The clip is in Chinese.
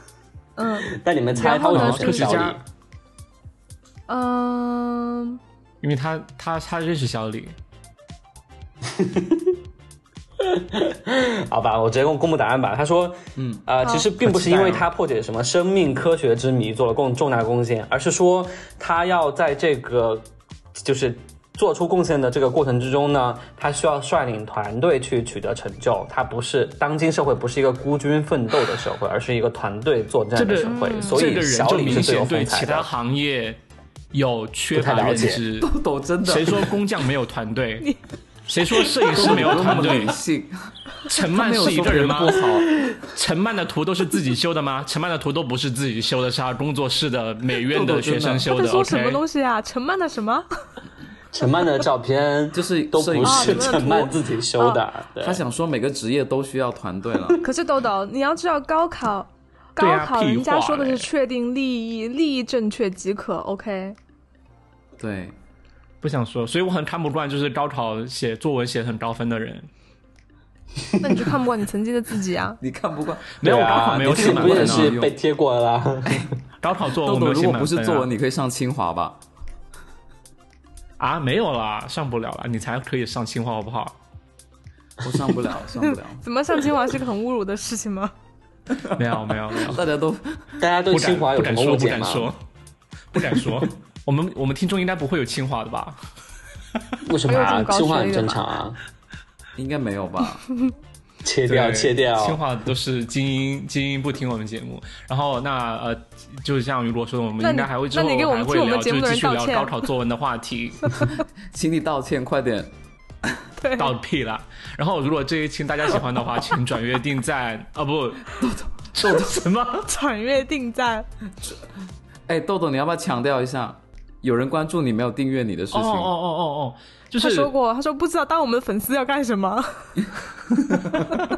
嗯那你们猜然他后为呢什么啊选科学小家李？，嗯，因为他他他认识小李，好吧，我直接公公布答案吧。他说，嗯，呃，其实并不是因为哦他破解什么生命科学之谜做了贡重大贡献，而是说他要在这个就是做出贡献的这个过程之中呢，他需要率领团队去取得成就。他不是当今社会不是一个孤军奋斗的社会，而是一个团队作战的社会。所这以个人小就李明是最有显对风采其他的。行业有缺不乏太了认解 知。豆豆真的，谁说工匠没有团队？谁说摄影师没有有那团么队理？性？陈他曼没有是一说个人吗不？好，陈曼的图都是自己修的吗？陈曼的图都不是自己修的，是他工作室的美院的学生他修在的。说什么 OK，东西啊？陈曼的什么？陈曼的 照片就是都摄影不是哦师陈曼自己修的，对他想说每个职业都需要团队了。可是豆豆，你要知道高考，对高啊考屁人家话说的嘞是确定利益，利益正确即可。OK， 对，！不想说，所以我很看不惯，就是高考写作文写得很高分的人。那你就看不惯你曾经的自己啊你看不惯。没有，对我啊高考没有你自写己满不分也啊是被贴过了？高考作文我豆没豆，有如写果满不分啊是作文，你可以上清华吧？啊，没有啦，上不了啦，你才可以上清华好不 好？我上不了，上不了。怎么上清华是个很侮辱的事 情吗？没有没有没有，大家都大家对不清敢华不有什敢么说不误解敢吗？说，不敢说。我们我们听众应该不会有清华的吧？为什么还有啊？哎这么高清华学很历的正吗常啊，应该没有吧？切掉，对啊切掉。清华都是精英，精英不听我们节目。然后那呃，就像雨果说的，我们那应该你还会之那后你给我们还会听我们聊，节就目是的继人续聊道歉高考作文的话题，请你道歉，快点。 对，到屁了。然后如果这一期大家喜欢的话，请转约定赞啊不， 豆豆什么？转阅定赞。哎，豆豆，你要不要强调一下？有人关注你没有订阅你的事哦情？哦哦哦哦，就他是说过，他说不知道当我们的粉丝要干什么。